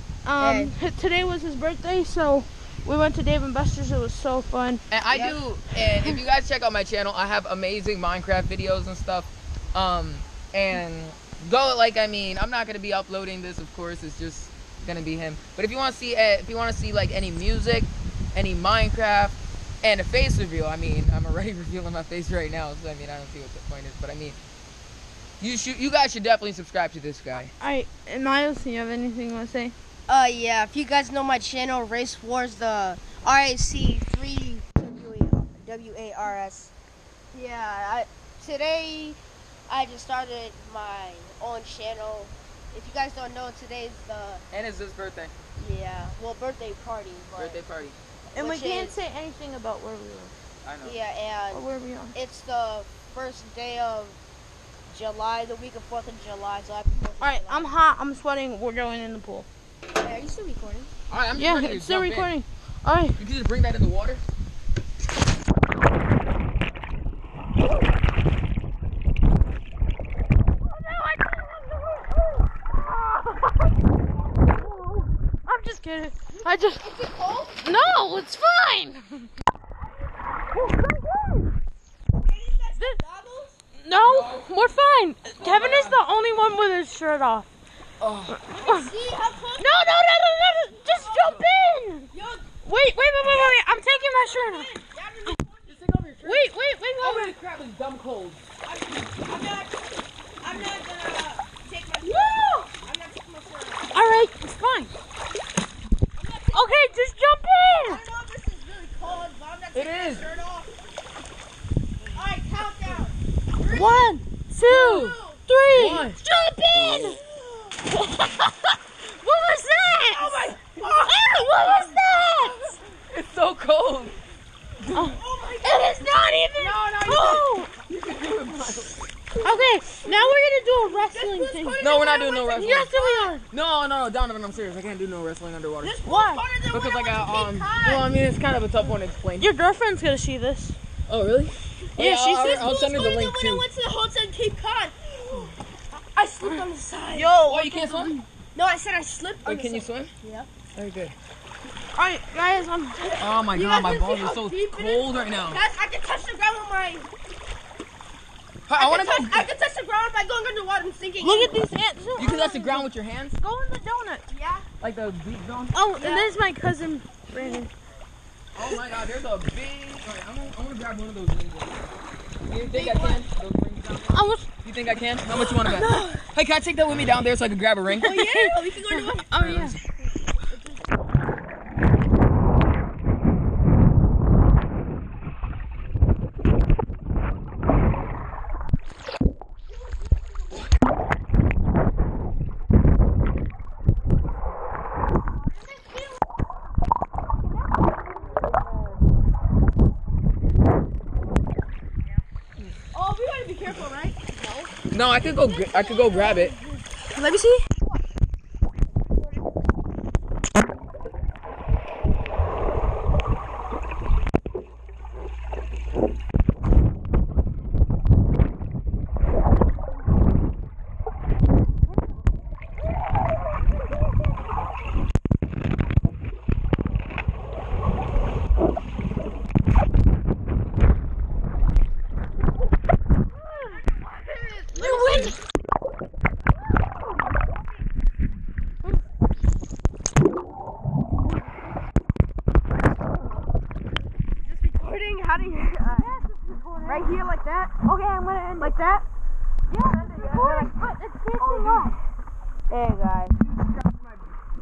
Um, today was his birthday, so we went to Dave and Buster's. It was so fun. And I Yeah. do, and if you guys check out my channel, I have amazing Minecraft videos and stuff. Um, and go like I mean, I'm not gonna be uploading this, of course. It's just gonna be him. But if you want to see, uh, if you want to see like any music, any Minecraft, and a face reveal, I mean, I'm already revealing my face right now, so I mean, I don't see what the point is. But I mean, you should, you guys should definitely subscribe to this guy. Alright, and Miles, do you have anything you want to say? Uh, yeah. If you guys know my channel, Race Wars, the RAC three W A R S. Yeah. I, today, I just started my own channel. If you guys don't know, today's the And it's his birthday, yeah, well, birthday party. But, birthday party. And we can't is- say anything about where we are. I know. Yeah, or and where we are. it's the first day of July, the week of Fourth of July. So I. Alright, I'm hot. I'm sweating. We're going in the pool. Are you still recording? All right, I'm just Yeah, ready to it's still jump in. recording. Alright. You can just bring that in the water. I'm just kidding. I just. No, it's fine. This- No, we're fine. Kevin is the only one with his shirt off. Oh. See how close? No, no, no, no, no, no. Just jump in. Yo, Wait, wait, wait, wait, wait. I'm taking my shirt off. Just take off your shirt. Wait, wait, wait, Oh, wait. man, crap is dumb cold. I'm not. I'm not gonna take my. Woo! I'm not taking my shirt off. All right, it's fine. Okay, just jump I in. don't know if this is really cold, but I'm not It taking is. my shirt off. Alright, countdown. One, two, three. One. Jump in. what was that? Oh my! what was that? It's so cold. Oh my god. It is not even. No, no, Oh. You can do it, Okay, now we're gonna do a wrestling thing. No, we're not doing no wrestling. Yes, we are. No, no, no, Donovan, I'm serious. I can't do no wrestling underwater. Why? Because like I um, well, I mean, it's kind of a tough one to explain. Your girlfriend's gonna see this. Oh, really? Yeah, she I'll, says I'll, I'll send her the link when I went to the hotel in Cape Cod. I slipped on the side. Yo. Oh, you can't swim? No, I said I slipped on Wait, the can you swim? Yeah. Very good. All right, guys. I'm. Oh my You god, my can balls are so deep it is? cold right now. Guys, I can touch the ground with my. I, want to touch, I go. can touch the ground by going underwater and sinking. Look at these ants. You can touch the ground with your hands, Go in the donut. Yeah. like the beat zone. Oh, and there's my cousin Brandon. Oh my god, there's a big. Wait, I'm gonna, I'm gonna grab one of those rings. You think I can? Those rings down there? I was. You think I can? How much you want to bet? No. Hey, can I take that with me down there so I can grab a ring? Oh yeah, we can go do it. Oh yeah. Oh, we gotta be careful, right? No, I could go. I could go grab it. Let me see. Just recording. How do you? Uh, right here, like that. Okay, I'm gonna end. Like that. Yeah, it's recording, but it's facing up. Hey guys. I